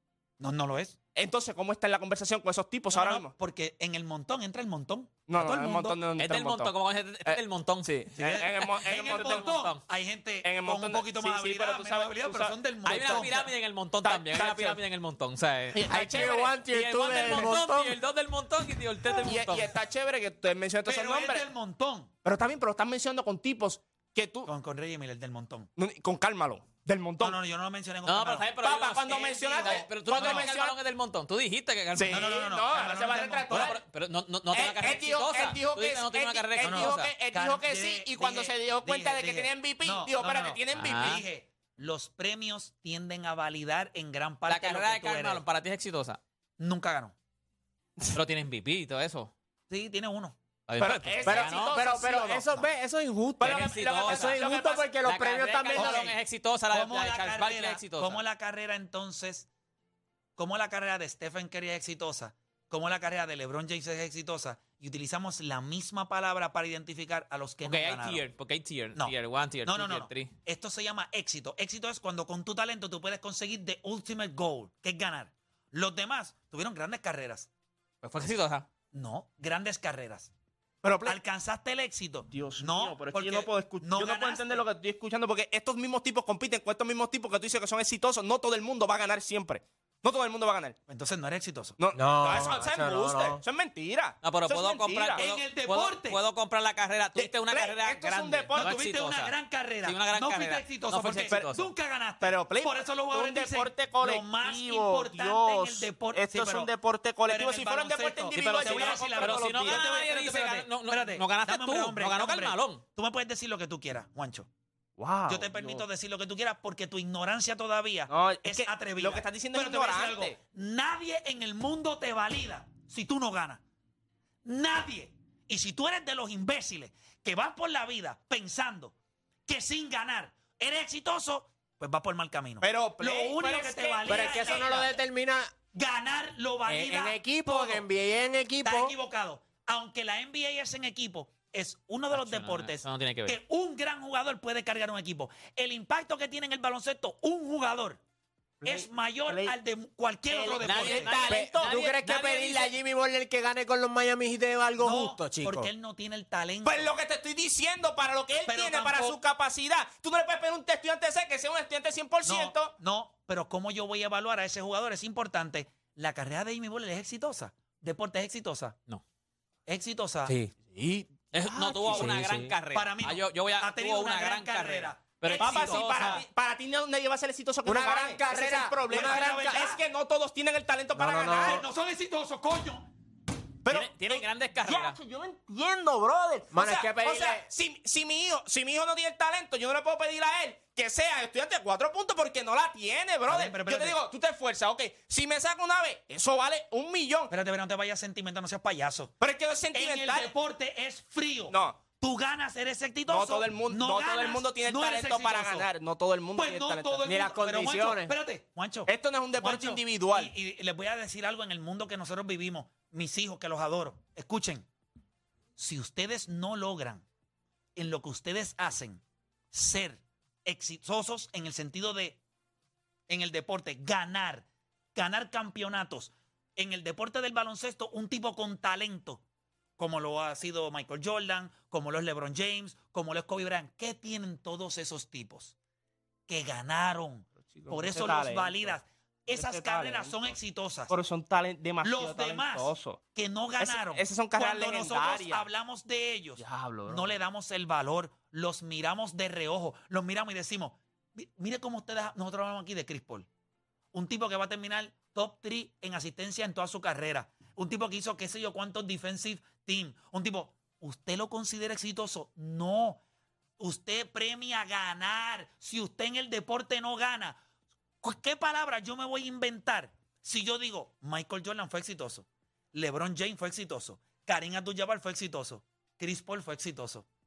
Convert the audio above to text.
No, no lo es. Entonces, ¿cómo está en la conversación con esos tipos No, ahora no, mismo? Porque en el montón entra el montón. No, A todo el no, en el mundo. montón de donde Es está del el montón, como es, es Eh, del montón. Sí. En, en el, mo- en el En el montón. montón hay gente En el con montón un de- poquito sí, más sí, habilidad, pero tú menos sabes- habilidad, tú pero sabes- son del montón. Hay una pirámide en el montón Está- también. Hay está una pirámide en el montón. O sea, Y está Hay tier chévere. one, tier tier el two one del del montón, montón. tier el 2 del montón y tier el 3 del Y, montón. y está chévere que tú mencionaste esos Pero es nombres. del montón. Pero está bien, pero lo estás mencionando con tipos que tú. Con, con Reggie Miller, del montón. No, Con cálmalo. Del No, montón. no, no, yo no lo mencioné con No, Carmelo. pero está bien, pero yo Papá, no cuando sé, mencionaste- sí, Pero tú no dijiste cuando que menciona- Carmelo es del montón. Tú dijiste que Carmelo Sí, no, no, no, no, no, ahora Carmelo se va a no es del retractar. Bueno, pero, pero no, no, no tiene Él- una carrera él dijo- exitosa. él dijo Tú que dices, no tiene él una di- carrera él dijo exitosa. que- él Carmen, dijo que dije- sí y cuando dije- se dio cuenta dije, de que dije. tenía MVP, No, dijo, no, no, espérate, no. tiene MVP. Ah. Dije, los premios tienden a validar en gran parte La carrera lo de que tú eres. Carmelo para ti es exitosa. Nunca ganó. Pero tiene MVP y todo eso. Sí, tiene uno. Pero Pero, es Pero, exitosa, pero, ¿sí pero o no? eso, ve, eso es injusto. Pero lo que- eso lo que pasa- es lo que injusto pasa- porque los la premios carrera también... de los- Colón es exitosa, la, ¿Cómo la de la, Charles Barkley es carrera, exitosa. cómo la carrera entonces, cómo la carrera de Stephen Curry es exitosa, cómo la carrera de LeBron James es exitosa, y utilizamos la misma palabra para identificar a los que porque no hay ganaron. tier, porque hay tier. No. Tier 1, tier 2, No, no, no, tier no. 3. Esto se llama éxito. Éxito es cuando con tu talento tú puedes conseguir the ultimate goal, que es ganar. Los demás tuvieron grandes carreras. Pues fue exitosa. No, grandes carreras. Pero Play- ¿Alcanzaste el éxito? Dios no, mío, pero es que porque yo no puedo escuchar. yo no puedo ganaste. entender lo que estoy escuchando porque estos mismos tipos compiten con estos mismos tipos que tú dices que son exitosos. No todo el mundo va a ganar siempre. No todo el mundo va a ganar. Entonces no eres exitoso. No, No, eso, eso es macho, no, embuste, no. Eso es mentira. No, pero Eso es puedo mentira. comprar. Puedo, En el puedo- deporte. Puedo, comprar la carrera. Tuviste una Play, carrera esto es un grande. deporte. no tuviste exitosa. una gran carrera. Sí, una gran no carrera. fuiste exitoso No fuiste porque exitoso. nunca ganaste. Pero Play, Por eso los es un jugadores dicen, deporte lo más colectivo. importante en Dios, el deporte. esto Sí, es pero- un deporte pero colectivo. en Si el fuera un deporte baloncesto- individual, Sí, pero te voy a yo decir no la compro Pero verdad. si no los Yo te voy gana a- nadie, espérate, dice, espérate, no- no- espérate. no ganaste Dame tú, hombre, no hombre, ganó dame hombre. Carmalón. Tú me puedes decir lo que tú quieras, Juancho. Wow, Yo te permito decir lo que tú quieras porque tu ignorancia todavía Oh, No, es es, que atrevida. lo que estás diciendo Pero es te voy a decir ignorante. algo. Nadie en el mundo te valida si tú no ganas. Nadie. Y si tú eres de los imbéciles que van por la vida pensando que sin ganar eres exitoso, pues vas por mal camino. Pero, Play, lo único pero que es te que- valida Pero es que eso no lo ganar. determina Ganar lo en, valida en equipo, todo. en NBA en Estás equipo. equivocado. Aunque la NBA es en equipo, es uno de los Eso no- deportes eso no tiene que ver. que un gran jugador puede cargar un equipo. El impacto que tiene en el baloncesto un jugador es mayor Play. al de cualquier otro deporte. nadie- Pe- talento. ¿Tú Nadie- crees que nadie pedirle a dice- Jimmy Butler que gane con los Miami Heat es algo No, justo, chico? Porque él no tiene el talento. Pues lo que te estoy diciendo, para lo que él Pero tiene, para tampoco- su capacidad. Tú no le puedes pedir a un estudiante ese que sea un estudiante 100%. no, no, pero cómo yo voy a evaluar a ese jugador es importante. La carrera de Jimmy Butler es exitosa. Deporte es exitosa. No. ¿Es exitosa. Sí. Es- no tuvo Ah, sí, una sí. gran carrera. Para mí no. Ah, yo, yo voy a, Ha tenido tuvo una gran carrera. Pero Éxito. Papá, exitosa. si para ti, para ti no- nadie va a ser exitoso que Una no gran gane. carrera, Ese es el problema. una gran es que no todos tienen el talento para no, no. ganar. Ay, no son exitosos, coño. Pero Tiene- tiene eh, grandes carreras. ya, yo no entiendo, brother. o Mano, sea, es que pedirle- o sea, si, si mi hijo, si mi hijo no tiene el talento, yo no le puedo pedir a él que sea estudiante de cuatro puntos porque no la tiene, brother. bien, pero yo te espérate. digo, tú te esfuerzas, ok. Si me saco una vez, eso vale un millón. Espérate, pero no te vayas sentimental, no seas payaso. Pero es que no es En el sentimental. deporte es frío. No. Tú ganas, eres exitoso. No todo el mundo, no, todo el ganas, mundo tiene el no eres talento para exitoso. ganar. No todo el mundo Pues tiene no talento. todo el Ni las mundo. Pero, Juancho, condiciones. espérate, Juancho. Esto no es un deporte Juancho, individual. Y, y les voy a decir algo en el mundo que nosotros vivimos, mis hijos que los adoro. Escuchen, si ustedes no logran en lo que ustedes hacen ser exitosos en el sentido de, en el deporte, ganar, ganar campeonatos, en el deporte del baloncesto, un tipo con talento, como lo ha sido Michael Jordan, como lo es LeBron James, como lo es Kobe Bryant, ¿qué tienen todos esos tipos? Que ganaron. Por eso los validas. Esas Ese carreras son talento. exitosas. Pero son talen- demasiado Los demás talentosos. que no ganaron. esas son carreras Cuando nosotros legendarias. hablamos de ellos, Diablo, bro. no le damos el valor. Los miramos de reojo. Los miramos y decimos, "Mi- mire cómo ustedes, nosotros hablamos aquí de Chris Paul. Un tipo que va a terminar top 3 en asistencia en toda su carrera. Un tipo que hizo qué sé yo cuántos defensive team. Un tipo, ¿usted lo considera exitoso? No. Usted premia ganar. Si usted en el deporte no gana, ¿cu- Pues, ¿qué palabra yo me voy a inventar? Si yo digo, Michael Jordan fue exitoso, LeBron James fue exitoso, Karim Abdul-Jabbar fue exitoso, Chris Paul fue exitoso.